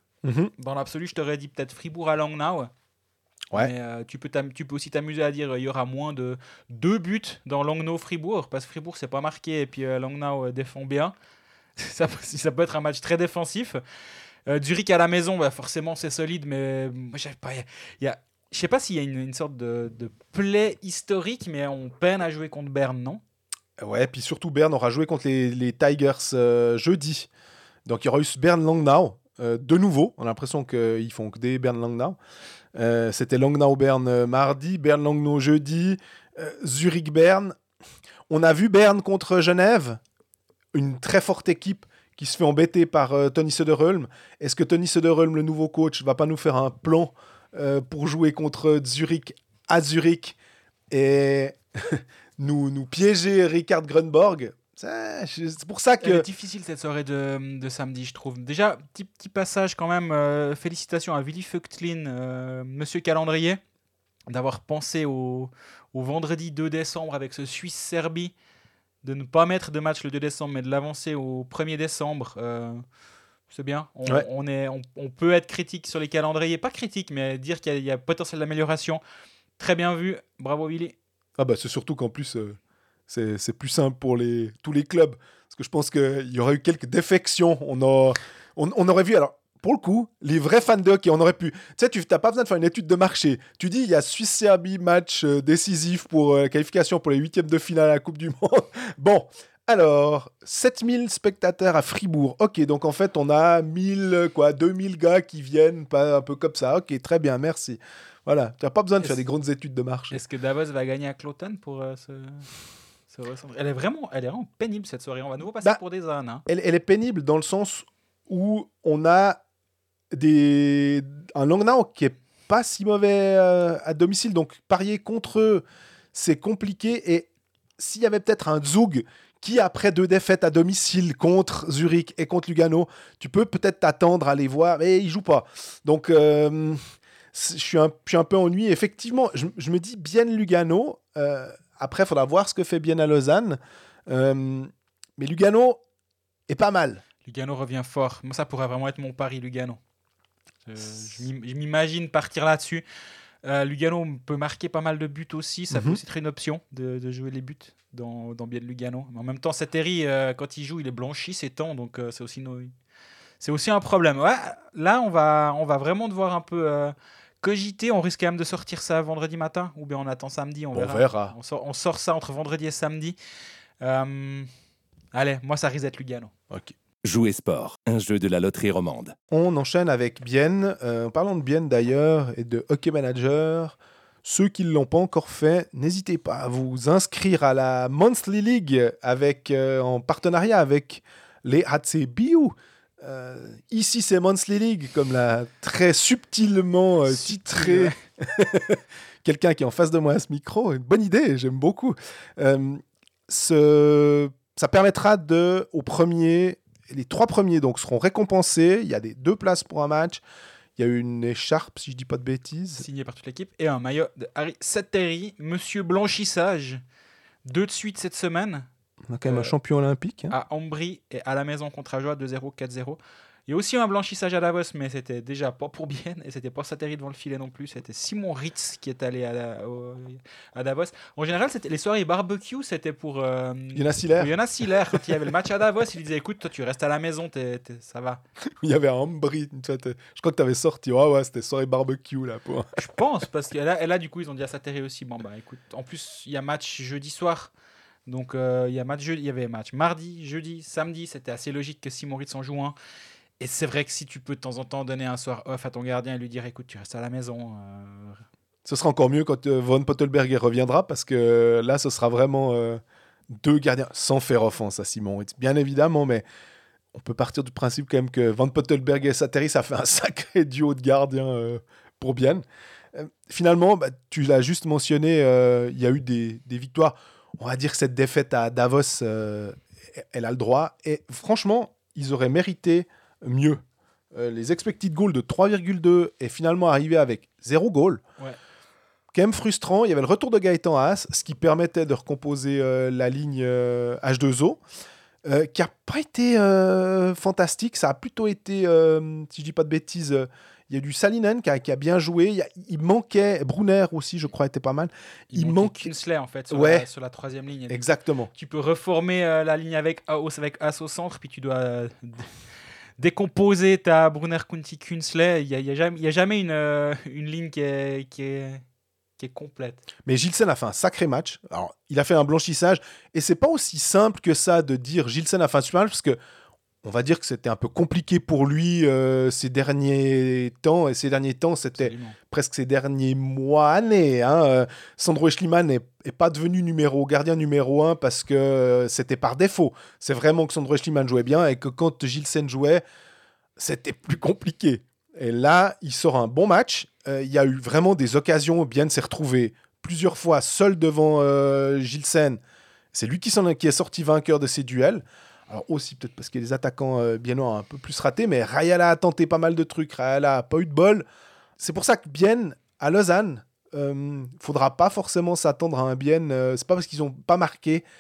Mhm. Dans l'absolu, je t'aurais dit peut-être Fribourg à Langnau. Ouais. Mais euh, tu, peux tu peux aussi t'amuser à dire il y aura moins de deux buts dans Langnau-Fribourg, parce que Fribourg, c'est pas marqué, et puis euh, Langnau euh, défend bien. ça, peut- ça peut être un match très défensif. Euh, Zurich à la maison, bah, forcément, c'est solide, mais moi, pas. y a- y a- je sais pas s'il y a une, sorte de, play historique, mais on peine à jouer contre Berne, non? Ouais, puis surtout Berne aura joué contre les, Tigers euh, jeudi. Donc il y aura eu Berne Langnau euh, de nouveau. On a l'impression qu'ils font que des Berne Langnau. Euh, C'était Langnau Berne mardi, Berne Langnau jeudi, Zurich Berne. On a vu Berne contre Genève, une très forte équipe qui se fait embêter par Tony Söderholm. Est-ce que Tony Söderholm, le nouveau coach, va pas nous faire un plan euh, pour jouer contre Zurich à Zurich et nous, nous piéger Ricard Grunborg C'est pour ça Elle est que. difficile cette soirée de, de samedi, je trouve. Déjà, petit, petit passage quand même. euh, félicitations à Willy Feuchtlin, euh, monsieur calendrier, d'avoir pensé au, au vendredi 2 décembre avec ce Suisse-Serbie, de ne pas mettre de match le 2 décembre, mais de l'avancer au 1er décembre. euh, c'est bien. On, Ouais. on est, on, on peut être critique sur les calendriers. Pas critique, mais dire qu'il y, a- il y a potentiel d'amélioration. Très bien vu. Bravo, Willy. Ah bah c'est surtout qu'en plus, euh, c'est c'est plus simple pour les, tous les clubs. Parce que je pense qu'il y aurait eu quelques défections. On, a, on, on aurait vu, alors pour le coup, les vrais fans de hockey, on aurait pu... Tu sais, tu n'as pas besoin de faire une étude de marché. Tu dis, il y a Suisse-Serbie, match euh, décisif pour euh, la qualification pour les huitièmes de finale à la Coupe du Monde. bon, alors, 7000 spectateurs à Fribourg. Ok, donc en fait, on a 1000, quoi, 2000 gars qui viennent, pas un peu comme ça. Ok, très bien, merci. Voilà, tu n'as pas besoin de faire des grandes études de marché. Est-ce que Davos va gagner à Cloton pour euh, recentrer? Elle est vraiment, elle est vraiment pénible cette soirée. On va nouveau passer Bah, pour des ânes. hein. elle, elle est pénible dans le sens où on a des, un Langnau qui est pas si mauvais euh, à domicile. Donc, parier contre eux, c'est compliqué. Et s'il y avait peut-être un Zug qui, après deux défaites à domicile contre Zurich et contre Lugano, tu peux peut-être t'attendre à les voir, mais ils jouent pas. Donc, euh, je suis, un, je suis un peu ennuyé. Effectivement, je, je me dis bien Lugano. euh, après, il faudra voir ce que fait bien à Lausanne. Euh, mais Lugano est pas mal. Lugano revient fort. Moi, ça pourrait vraiment être mon pari, Lugano. Je m'im- je m'imagine partir là-dessus. Euh, Lugano peut marquer pas mal de buts aussi. Ça peut Mhm. aussi être une option de, de jouer les buts dans, dans bien Lugano. Mais en même temps, Sateri, euh, quand il joue, il est blanchi, c'est temps. Donc, euh, c'est aussi, c'est aussi un problème. Ouais, là, on va, on va vraiment devoir un peu euh, cogiter. On risque quand même de sortir ça vendredi matin. Ou bien on attend samedi. On, On verra. On, sort, on sort ça entre vendredi et samedi. Euh, allez, moi, ça risque d'être Lugano. Ok. Jouer sport, un jeu de la loterie romande. On enchaîne avec Bienne. Euh, en parlant de Bienne d'ailleurs et de Hockey Manager, ceux qui ne l'ont pas encore fait, n'hésitez pas à vous inscrire à la Monthly League avec, euh, en partenariat avec les HCBU. Euh, ici, c'est Monthly League, comme l'a très subtilement euh, titré quelqu'un qui est en face de moi à ce micro. Une bonne idée, j'aime beaucoup. Euh, ce- ça permettra de, au premier, les trois premiers donc seront récompensés. Il y a des deux places pour un match. Il y a une écharpe, si je dis pas de bêtises. signé par toute l'équipe, et un maillot de Harry Satteri, Monsieur Blanchissage, deux de suite cette semaine, On a quand même Euh, un champion olympique. hein. à Ambry et à la maison contre Ajoie 2-0, 4-0. Il y a aussi un blanchissage à Davos, mais c'était déjà pas pour bien, et c'était pas Satteri devant le filet non plus, c'était Simon Ritz qui est allé à, la- au- à Davos. En général, c'était les soirées barbecue, c'était pour... euh, Il y en a Jonas Siller, quand il y avait le match à Davos, il disait écoute, toi tu restes à la maison, t'es- ça va. Il y avait un Ambry. Je crois que tu avais sorti. Ouais, ouais, c'était soirée barbecue là. Pour... Je pense, parce que là, et là, du coup, ils ont dit à Satteri aussi. Bon, bah écoute, en plus, il y a match jeudi soir. Donc, euh, il y a match jeudi, il y avait match mardi, jeudi, samedi. C'était assez logique que Simon Ritz en joue un. Et c'est vrai que si tu peux de temps en temps donner un soir off à ton gardien et lui dire écoute, tu restes à la maison. euh, Ce sera encore mieux quand euh, Von Pottelberger reviendra parce que euh, là, ce sera vraiment euh, deux gardiens sans faire offense à Simon. Bien évidemment, mais on peut partir du principe quand même que Van Pottelberger et Satteri, ça fait un sacré duo de gardiens pour. Euh, finalement, bah, tu l'as juste mentionné, il y a eu des, des victoires. On va dire que cette défaite à Davos, elle a le droit. Et franchement, ils auraient mérité mieux. Euh, les expected goals de 3,2 est finalement arrivé avec 0 goal. Ouais. Quand même frustrant. Il y avait le retour de Gaëtan Haas, ce qui permettait de recomposer euh, la ligne euh, H2O, euh, qui n'a pas été fantastique. Ça a plutôt été, si je dis pas de bêtises, il y a du Salinen qui a, qui a bien joué. Il, a- il manquait Brunner aussi, je crois, était pas mal. Il manquait manque- Kinsley, en fait, sur, Ouais. la, sur la troisième ligne. Exactement. Tu peux reformer la ligne avec Aos avec As au centre, puis tu dois euh, d- décomposer ta Brunner Kunti Kunsley. Il n'y a, y a jamais, une, euh, ligne qui est complète. Mais Gilsen a fait un sacré match. Alors, il a fait un blanchissage. Et c'est pas aussi simple que ça de dire Gilsen a fait un super match, parce que on va dire que c'était un peu compliqué pour lui euh, ces derniers temps. Et ces derniers temps, c'était presque ces derniers mois, années. hein. Euh, Sandro Eschliman n'est est pas devenu numéro gardien numéro un parce que euh, c'était par défaut. C'est vraiment que Sandro Eschliman jouait bien et que quand Gilsen jouait, c'était plus compliqué. Et là, il sort un bon match. Euh, il y a eu vraiment des occasions. Bien s'est retrouvé plusieurs fois seul devant Gilsen. C'est lui qui, qui est sorti vainqueur de ces duels. Alors aussi peut-être parce que les attaquants euh, ont un peu plus raté, mais Rayala a tenté pas mal de trucs, Rayala a pas eu de bol. C'est pour ça que Bien, à Lausanne, euh, faudra pas forcément s'attendre à un Bien. euh, c'est pas parce qu'ils ont pas marqué